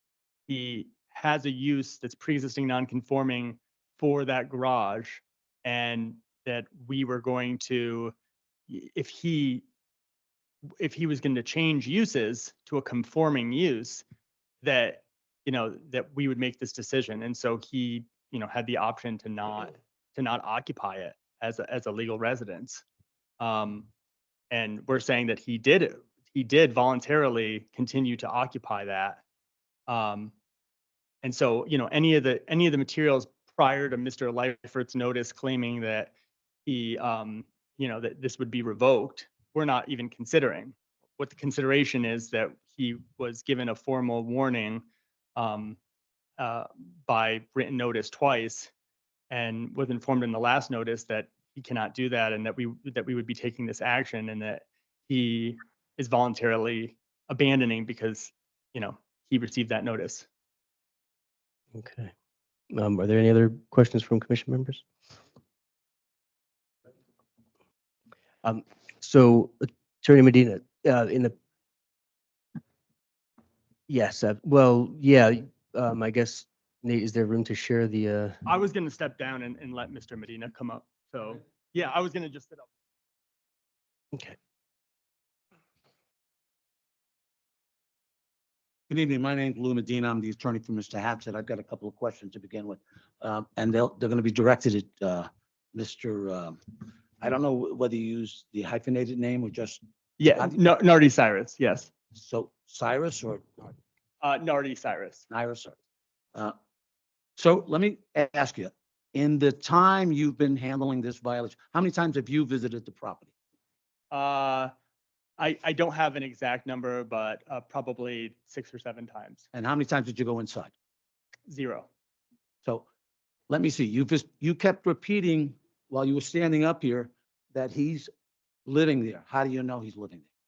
he has a use that's pre-existing non-conforming for that garage and that we were going to, i- if he, if he was going to change uses to a conforming use, that, you know, that we would make this decision. And so he, you know, had the option to not, to not occupy it as, a as a legal residence. Um, and we're saying that he did, he did voluntarily continue to occupy that. Um, and so, you know, any of the, any of the materials prior to Mr. Lightfoot's notice claiming that he, um, you know, that this would be revoked, we're not even considering. What the consideration is that he was given a formal warning, um, uh, by written notice twice and was informed in the last notice that he cannot do that and that we, that we would be taking this action and that he is voluntarily abandoning because, you know, he received that notice. Okay. Um, are there any other questions from commission members? Um, so Attorney Medina, uh, in the. Yes, uh, well, yeah, um, I guess Nate, is there room to share the, uh, I was going to step down and, and let Mr. Medina come up. So, yeah, I was going to just sit up. Good evening. My name's Lou Medina. I'm the attorney for Mr. Hatstat. I've got a couple of questions to begin with. Um, And they'll, they're going to be directed at uh, Mr., um, I don't know wh- whether you use the hyphenated name or just, Yeah, I'm- Nar- Nardi Cyrus, yes. so Cyrus or Uh, Nardi Cyrus. Cyrus? or- uh, So let me a- ask you, in the time you've been handling this violation, how many times have you visited the property? Uh, I, I don't have an exact number, but uh, probably six or seven times. And how many times did you go inside? Zero. So let me see, you just, you kept repeating while you were standing up here that he's living there. How do you know he's living there?